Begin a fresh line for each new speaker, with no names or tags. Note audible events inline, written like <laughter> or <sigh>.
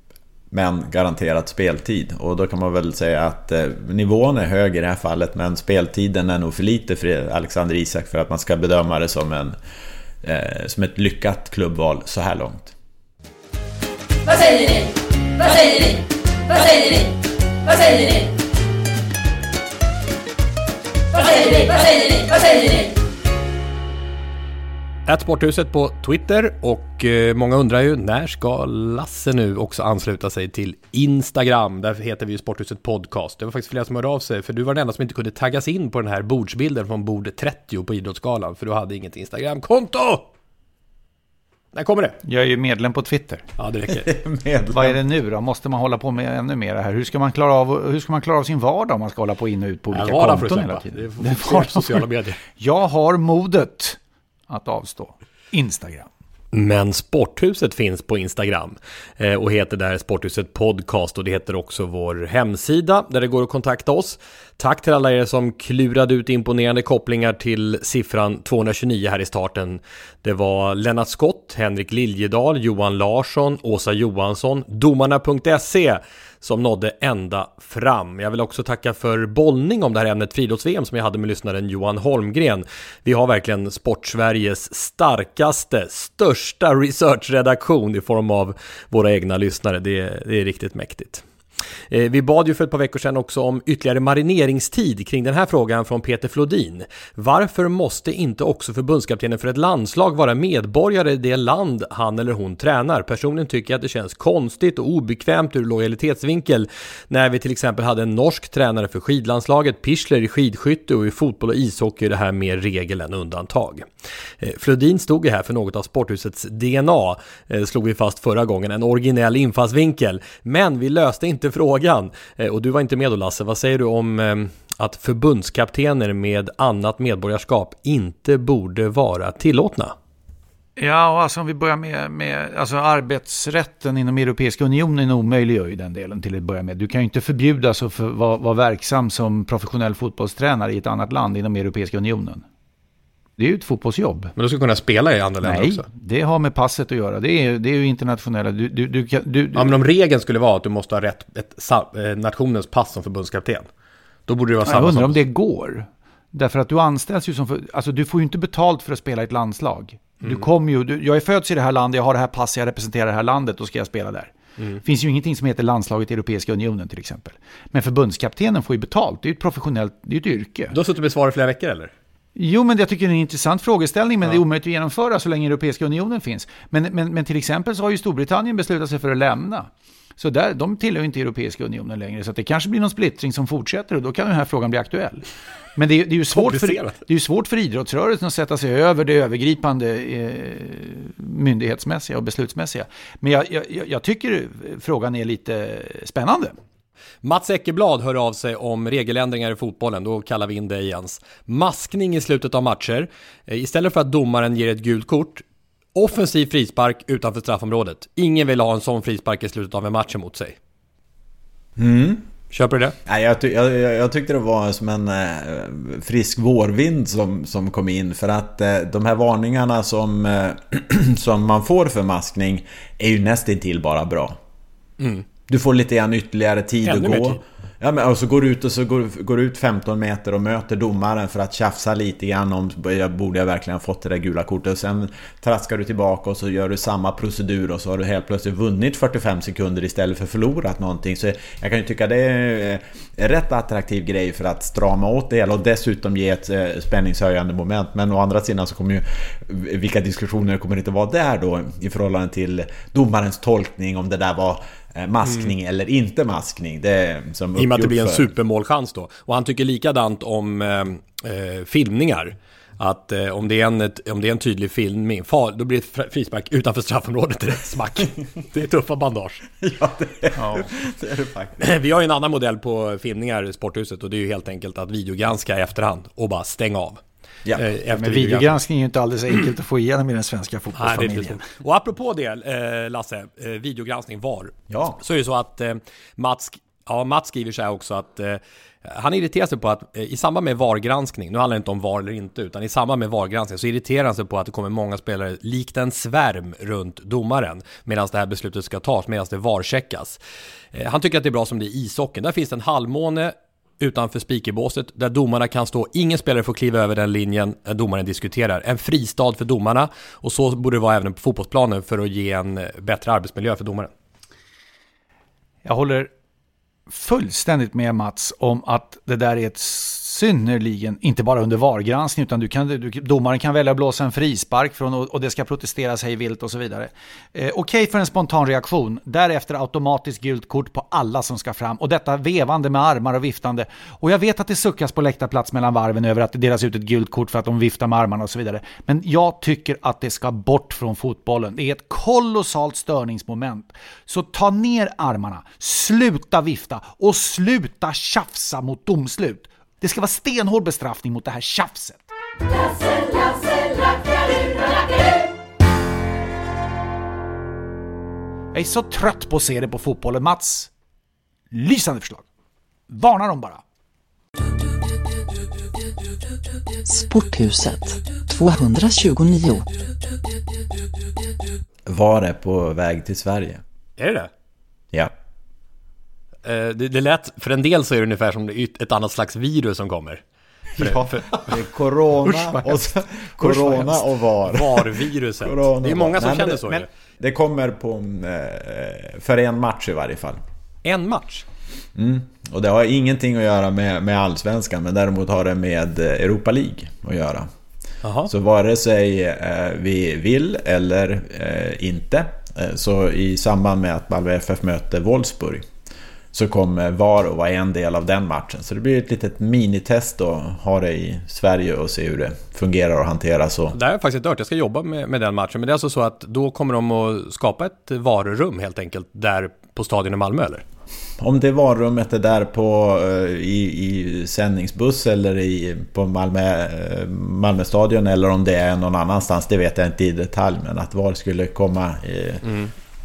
men garanterat speltid. Och då kan man väl säga att eh, nivån är hög i det här fallet men speltiden är nog för lite för Alexander Isak för att man ska bedöma det som, en, eh, som ett lyckat klubbval så här långt.
Vad säger ni? Vad säger ni? Vad säger ni? Vad säger ni? Vad säger ni? Vad säger ni? Vad säger ni?
Sporthuset på Twitter och eh, många undrar ju när ska Lasse nu också ansluta sig till Instagram? Där heter vi ju Sporthuset Podcast. Det var faktiskt flera som hörde av sig för du var den enda som inte kunde taggas in på den här bordsbilden från bord 30 på Idrottsgalan för du hade inget Instagramkonto! När kommer det?
Jag är ju medlem på Twitter.
Ja, det räcker. <laughs>
Vad är det nu då? Måste man hålla på med ännu mer här? Hur ska man klara av, hur ska man klara av sin vardag om man ska hålla på in och ut på olika
ja,
konton hela tiden?
Det är <laughs> sociala medier.
Jag har modet att avstå. Instagram.
Men Sporthuset finns på Instagram eh, och heter där Sporthuset Podcast och det heter också vår hemsida där det går att kontakta oss. Tack till alla er som klurade ut imponerande kopplingar till siffran 229 här i starten. Det var Lennart Skott, Henrik Liljedal, Johan Larsson, Åsa Johansson, domarna.se som nådde ända fram. Jag vill också tacka för bollning om det här ämnet friidrotts-VM som jag hade med lyssnaren Johan Holmgren. Vi har verkligen Sportsveriges starkaste, största researchredaktion i form av våra egna lyssnare. Det är, det är riktigt mäktigt. Eh, vi bad ju för ett par veckor sedan också om ytterligare marineringstid kring den här frågan från Peter Flodin. Varför måste inte också förbundskaptenen för ett landslag vara medborgare i det land han eller hon tränar? Personligen tycker jag att det känns konstigt och obekvämt ur lojalitetsvinkel när vi till exempel hade en norsk tränare för skidlandslaget, Pichler i skidskytte och i fotboll och ishockey är det här mer regel än undantag. Eh, Flodin stod ju här för något av sporthusets DNA, eh, slog vi fast förra gången, en originell infallsvinkel. Men vi löste inte frågan frågan, eh, och du var inte med då Lasse, vad säger du om eh, att förbundskaptener med annat medborgarskap inte borde vara tillåtna?
Ja, alltså om vi börjar med, med alltså arbetsrätten inom Europeiska unionen omöjliggör ju den delen till att börja med. Du kan ju inte förbjudas att för, vara, vara verksam som professionell fotbollstränare i ett annat land inom Europeiska unionen. Det är ju ett fotbollsjobb.
Men du ska kunna spela i andra länder
Nej,
också?
Nej, det har med passet att göra. Det är, det är ju internationella... Du, du, du, du,
ja, men om regeln skulle vara att du måste ha rätt, ett, eh, nationens pass som förbundskapten. Då borde det vara samma
Jag undrar
som...
om det går. Därför att du anställs ju som... För, alltså du får ju inte betalt för att spela i ett landslag. Mm. Du kommer ju... Du, jag är född i det här landet, jag har det här passet, jag representerar det här landet, då ska jag spela där. Mm. Finns ju ingenting som heter landslaget i Europeiska unionen till exempel. Men förbundskaptenen får ju betalt, det är ju ett professionellt, det är ju ett yrke.
Du har suttit med svar i flera veckor eller?
Jo, men jag tycker det är en intressant frågeställning, men ja. det är omöjligt att genomföra så länge Europeiska unionen finns. Men, men, men till exempel så har ju Storbritannien beslutat sig för att lämna. Så där, de tillhör ju inte Europeiska unionen längre, så det kanske blir någon splittring som fortsätter och då kan den här frågan bli aktuell. Men det är, det är, ju, svårt för, det är svårt för idrottsrörelsen att sätta sig över det övergripande eh, myndighetsmässiga och beslutsmässiga. Men jag, jag, jag tycker frågan är lite spännande.
Mats Eckerblad hör av sig om regeländringar i fotbollen, då kallar vi in dig Jens. Maskning i slutet av matcher. Eh, istället för att domaren ger ett gult kort, offensiv frispark utanför straffområdet. Ingen vill ha en sån frispark i slutet av en match emot sig.
Mm.
Köper du det?
Nej, jag, ty jag, jag, tyckte det var som en eh, frisk vårvind som, som kom in. För att eh, de här varningarna som, eh, <clears throat> som man får för maskning är ju nästintill bara bra. Mm. Du får lite grann ytterligare tid Ännu att gå. Tid. Ja, men och så går du ut och så går, går ut 15 meter och möter domaren för att tjafsa lite grann om jag borde jag verkligen ha fått det där gula kortet. Och sen traskar du tillbaka och så gör du samma procedur och så har du helt plötsligt vunnit 45 sekunder istället för förlorat någonting. Så jag kan ju tycka det är en rätt attraktiv grej för att strama åt det hela och dessutom ge ett eh, spänningshöjande moment. Men å andra sidan så kommer ju vilka diskussioner kommer det inte vara där då i förhållande till domarens tolkning om det där var Eh, maskning mm. eller inte maskning. Det som
I och med att det blir en supermålchans då. Och han tycker likadant om eh, eh, filmningar. att eh, om, det är en, om det är en tydlig filmning, far, då blir det frispark utanför straffområdet direkt, smack. <laughs> Det är tuffa bandage.
Ja, det är, ja. <laughs> det, är det faktiskt.
Vi har ju en annan modell på filmningar i Sporthuset och det är ju helt enkelt att videogranska i efterhand och bara stänga av.
Ja. Eh, men videogranskning är ju inte alldeles enkelt att få igenom i den svenska <clears throat> fotbollsfamiljen.
Nej, och apropå det, eh, Lasse, eh, videogranskning, VAR. Ja. Så är det så att Mats, ja, Mats skriver så här också att han irriterar sig på att i samband med VAR-granskning, nu handlar det inte om VAR eller inte, utan i samband med VAR-granskning så irriterar han sig på att det kommer många spelare likt en svärm runt domaren medan det här beslutet ska tas, medan det VAR-checkas. Han tycker att det är bra som det är i ishockeyn. Där finns det en halvmåne utanför speakerbåset där domarna kan stå. Ingen spelare får kliva över den linjen eh, domaren diskuterar. En fristad för domarna och så borde det vara även på fotbollsplanen för att ge en eh, bättre arbetsmiljö för domaren.
Jag håller fullständigt med Mats om att det där är ett synnerligen, inte bara under VAR-granskning, utan du kan, du, domaren kan välja att blåsa en frispark från, och, och det ska protesteras hej vilt och så vidare. Eh, Okej okay för en spontan reaktion, därefter automatiskt gult kort på alla som ska fram och detta vevande med armar och viftande. Och jag vet att det suckas på läktarplats mellan varven över att det delas ut ett gult kort för att de viftar med armarna och så vidare. Men jag tycker att det ska bort från fotbollen. Det är ett kolossalt störningsmoment. Så ta ner armarna, sluta vifta och sluta tjafsa mot domslut. Det ska vara stenhård bestraffning mot det här tjafset. Lasse, Lasse, lackaru, lackaru. Jag är så trött på att se det på fotbollen, Mats. Lysande förslag. Varna dem bara.
Sporthuset 229
Var är på väg till Sverige.
Är det det?
Ja.
Eh, det, det lät, för en del så är det ungefär som ett annat slags virus som kommer.
För, ja, för, det är corona, och, corona och VAR.
VAR-viruset. det är många som Nej, känner det, så. Men,
det kommer på, eh, för en match i varje fall.
En match?
Mm. Och det har ingenting att göra med, med Allsvenskan, men däremot har det med Europa League att göra. Aha. Så vare sig eh, vi vill eller eh, inte, eh, så i samband med att Malmö FF möter Wolfsburg så kommer VAR att vara en del av den matchen. Så det blir ett litet minitest att ha det i Sverige och se hur det fungerar och hanteras. Och...
Det har jag faktiskt inte hört, jag ska jobba med, med den matchen. Men det är alltså så att då kommer de att skapa ett VAR-rum helt enkelt där på stadion i Malmö eller?
Om det varummet är där på, eh, i, i sändningsbuss eller i, på Malmö, eh, Malmö stadion eller om det är någon annanstans, det vet jag inte i detalj. Men att VAR skulle komma i, mm.